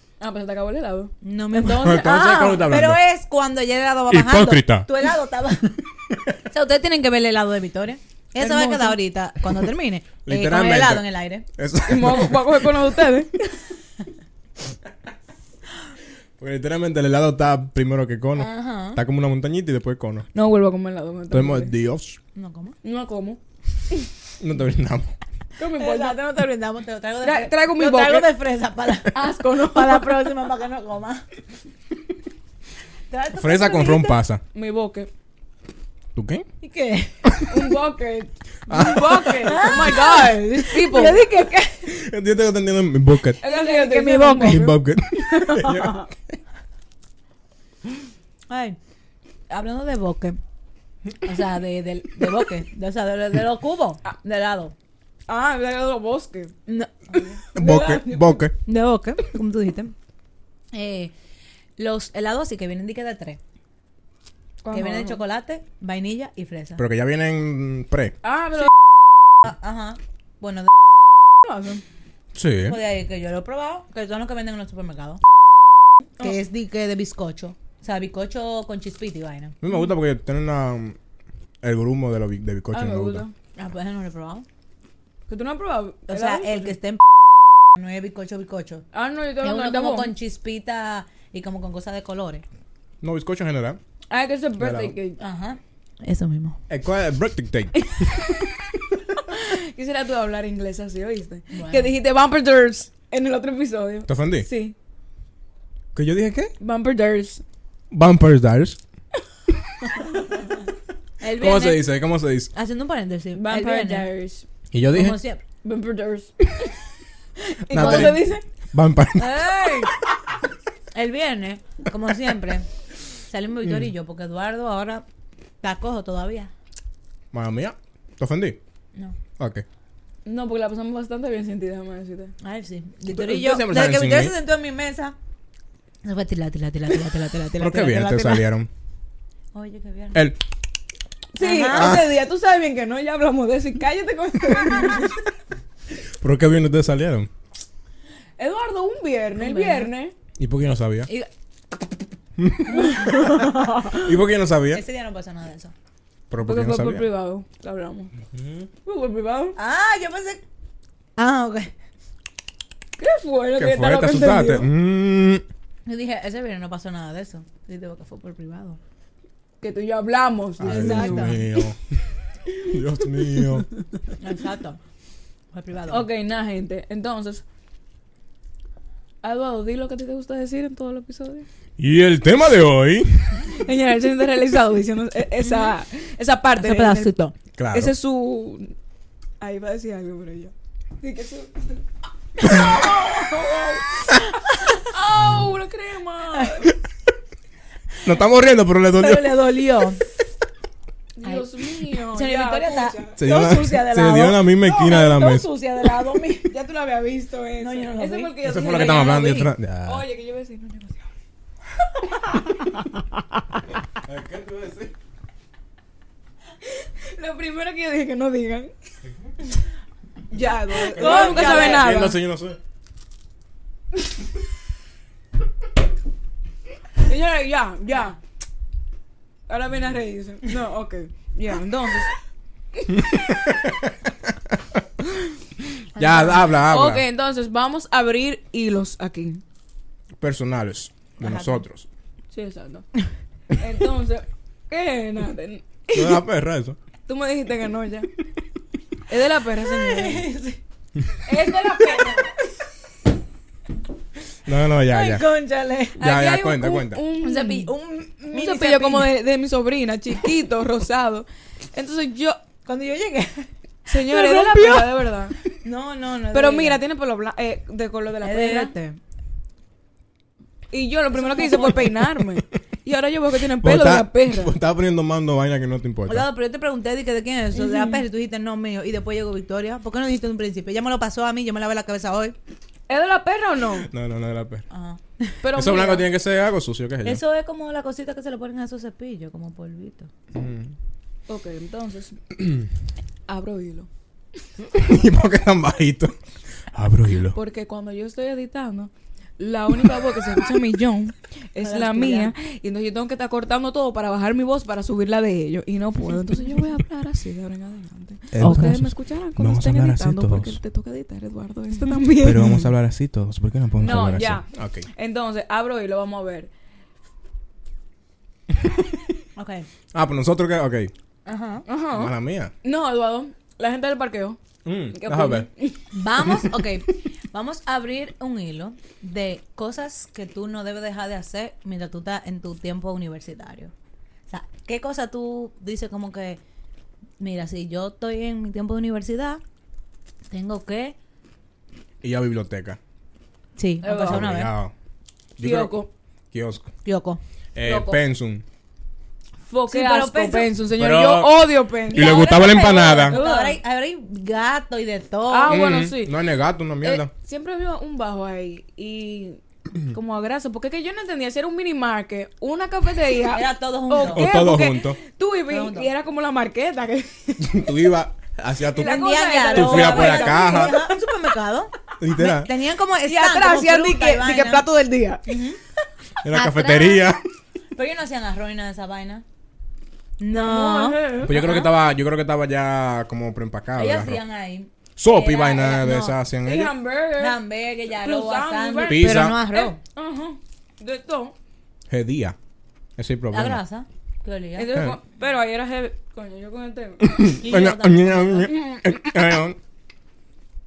Ah, pues se te acabó el helado. No me Entonces, ¿cómo está hablando? pero es cuando ya el helado va bajando. Hipócrita. Tu helado está bajando. o sea, ustedes tienen que ver el helado de Victoria. Eso va a Hermoso. quedar ahorita, cuando termine. eh, con el Literalmente. helado en el aire. Eso. Y me voy a- voy a coger con los de ustedes. Porque literalmente el helado está primero que cono. Ajá. Está como una montañita y después cono. No vuelvo a comer helado. me está Entonces, bien. Dios, No, ¿cómo? No como. no te brindamos. ¿Qué me importa? Exacto, no te brindamos, te lo traigo de Tra- fresa. traigo mi Lo traigo boque. de fresa para, Asco, ¿no? para la próxima, para que no coma. Trae tu Fresa con ron pasa. Mi boque. ¿Tú qué? ¿Y qué? Un bucket. Ah. Un bucket. Oh my god. These people. Yo dije que... Yo tengo entendiendo mi bucket. Es así, yo te que mi digo, bucket. Mi bucket. Ay, hablando de boque. O sea, de, de, de boque. De, o sea, de, de los cubos. De helado. Ah, el helado bosque. No, bucket. Bucket. de boque, como tú dijiste. Eh, los helados así que vienen de que de tres. Que vienen de chocolate, vainilla y fresa. Pero que ya vienen pre. Ah, pero Ah, Ajá. Bueno, de ¿qué pasa? Sí. Pues de ahí que yo lo he probado, que son los que venden en los supermercados. Que es de, que de bizcocho. O sea, bizcocho con chispita y vaina. A mí me gusta porque tiene una... El grumo de, los bi- de bizcocho Ah, me, me gusta. gusta. Ah, pues no lo he probado. Que tú no has probado. O sea, helado? el que esté en no es bizcocho, bizcocho. Ah, no, yo Es tengo uno un como tabón. con chispita y como con cosas de colores. No, bizcocho en general. Ah, que es el birthday Helado. cake. Ajá. Eso mismo. Eh, ¿Cuál es? Birthday cake. Quisiera tú hablar inglés así, ¿oíste? Bueno. Que dijiste Bumper Durs en el otro episodio. ¿Te ofendí? Sí. ¿Que yo dije qué? Bumper Durs. Bumpers Dars. Él ¿Cómo viene- se dice? ¿Cómo se dice? Haciendo un paréntesis. él Bumper viene, Durs. Y yo dije... Como siempre. Bumper Durs. ¿Y cómo Natalie. se dice? Vampire. ¡Ey! Él viene, como siempre. Salimos Victor Mm. y yo, porque Eduardo ahora la cojo todavía. Mamma mía. ¿Te ofendí? No. Ok. No, porque la pasamos bastante bien sin ti, déjame decirte. Ay, sí. Victor ustedes y yo. siempre Desde salen que sin Victor mí. se sentó en mi mesa. Se fue tila, tila, tila, tila, tila, tila, tila. Pero qué tila, bien tila, te tila. salieron. Oye, qué bien. El... Sí, Ajá. ese día tú sabes bien que no, ya hablamos de eso. y Cállate con Pero qué bien ustedes salieron. Eduardo, un viernes, el Un viernes. viernes. ¿Y por qué yo no sabía? Eh, Y- ¿Y por qué yo no sabía? ese día no pasó nada de eso. Pero por Porque qué no fue por sabía. privado, lo hablamos. Fue por privado. Ah, yo pensé. Ah, ok. fue? Lo que ¿Qué está fue? loco ¿Te asustaste? entendido. Mm. Yo dije, ese viernes no pasó nada de eso. Y digo que fue por privado. Que tú y yo hablamos. Ay, Dios Exacto. mío. Dios mío. Exacto. Fue privado. Ok, nada, gente. Entonces, Eduardo, di lo que a ti te gusta decir en todo el episodio. Y el tema de hoy. En general, se siente realizado diciendo e- esa, esa parte. Ese en el- pedacito. Claro. Ese es su. Ahí va a decir algo, pero yo. Sí, que su... ¡Oh! ¡Una crema! Nos estamos riendo, pero le dolió. Pero le dolió. Dios mío. Señora ya, Victoria está- pucha. Se dio, todo la, sucia de se lado. dio en la misma esquina de la Todo mesa. sucia de lado. mi- Ya tú lo había visto, eso. No, yo no lo Ese vi. fue el que yo Esa te fue la que dije, estamos yo no hablando. vi. y otra- Ya. Oye, que yo iba a decir, no negociamos. Lo primero que yo dije que no digan. ya, Eduardo. Eduardo nunca Ya sabe ves. nada. No sé, yo no sé. Señora, ya, ya. Ahora viene a reírse. No, ok. Ya, entonces. Ya, habla, habla. Ok, entonces vamos a abrir hilos aquí. Personales de nosotros. Sí, exacto. Entonces, ¿qué? Nada. No es la perra eso. Tú me dijiste que no ya. Es de la perra, señora. Es de la perra. No, no, ya, ya. Cónchale. Ya, Aquí ya, hay un- cuenta, un- cuenta. Un, Un cepillo. Un, un mini cepillo, como de, de mi sobrina, chiquito, rosado. Entonces yo, Cuando yo llegué. señora, Se es de la rompió. perra, de verdad. No, no, no. Pero de- mira, tiene pelo blanco, eh, de color de la Es de perra. este. Y yo lo primero que hice fue peinarme. Y ahora yo veo que tienen Vos pelo de estás- la perra. vos estás poniendo mando vaina que no te importa. Olado, pero yo te pregunté de, que, de quién es eso, de la perra, y tú dijiste no mío, y después llegó Victoria. ¿Por qué no dijiste en un principio? Ella me lo pasó a mí, yo me lavé la cabeza hoy. ¿Es de la perra o no? No, no, no es la perra. Ajá. Pero Eso mira, blanco tiene que ser algo sucio, que es Eso es como la cosita que se le ponen a esos cepillos, como polvito. Mm. Ok, entonces. abro hilo. ¿Y por qué tan bajito? Abro hilo. Porque cuando yo estoy editando, la única voz que se escucha mi John es la mía. Y entonces yo tengo que estar cortando todo para bajar mi voz para subir la de ellos. Y no puedo. Entonces yo voy a hablar así de ahora en adelante. Entonces, Ustedes me escucharán cuando vamos a estén hablar así editando porque todos. te toca editar, Eduardo. Este también. vamos a hablar así todos. ¿Por qué no podemos No, ya. Ok. Entonces, abro hilo, vamos a ver. Ok. Ah, pues nosotros que. Ok. Ajá. Ajá. Mala mía. No, Eduardo. La gente del parqueo. Mm, ¿Qué déjame opinas? ver. Vamos, ok. Vamos a abrir un hilo de cosas que tú no debes dejar de hacer mientras tú estás en tu tiempo universitario. O sea, ¿qué cosa tú dices como que, mira, si yo estoy en mi tiempo de universidad, tengo que... Y ya biblioteca. Sí, me Ahí va. Ah, pasó una vez. Obligado. Yo creo- Kiyoko. Kiosco. Yoko. Eh, Loco. Pensum. Fo, qué Sí, pero asco, Penson- Penson, señor. Pero- Yo odio Y Penson. le ahora gustaba la me empanada. pegó. Ahora hay, ahora hay gato y de todo. Ah, Mm, bueno, sí. No es gato, una mierda. Eh, siempre había un bajo ahí y como a grasa, porque es que yo no entendía si era un mini market, una cafetería Era todo o junto. qué, O todo porque junto. Tú ibas y- Todo junto. y era como la marqueta que tú ibas hacia tu. Y la- Vendían cosa ya era- Tú fuiste lo- por la caja. Ajá, Un supermercado. Literal. Tenían como y stand, atrás como hacían de fruta y que, de vaina. que plato del día. En la Atrás. cafetería. Pero ellos no hacían arroz ni nada de esa vaina. No, No. eh. Pues yo creo que estaba, yo creo que estaba ya como preempacado. el Ellos arroz. hacían ahí. Sopa y Era- vaina era- de no. esas hacían Y ellos. hamburger. Hamburgues, ya Los lo asando. sándwiches. Pero Pizza. no eh, arroz. ajá, de todo. Gedía. Ese es el La problema. grasa. Qué olía. Entonces, Eh. co- pero ahí era heavy. Coño, yo con este, el tema. Y yo también.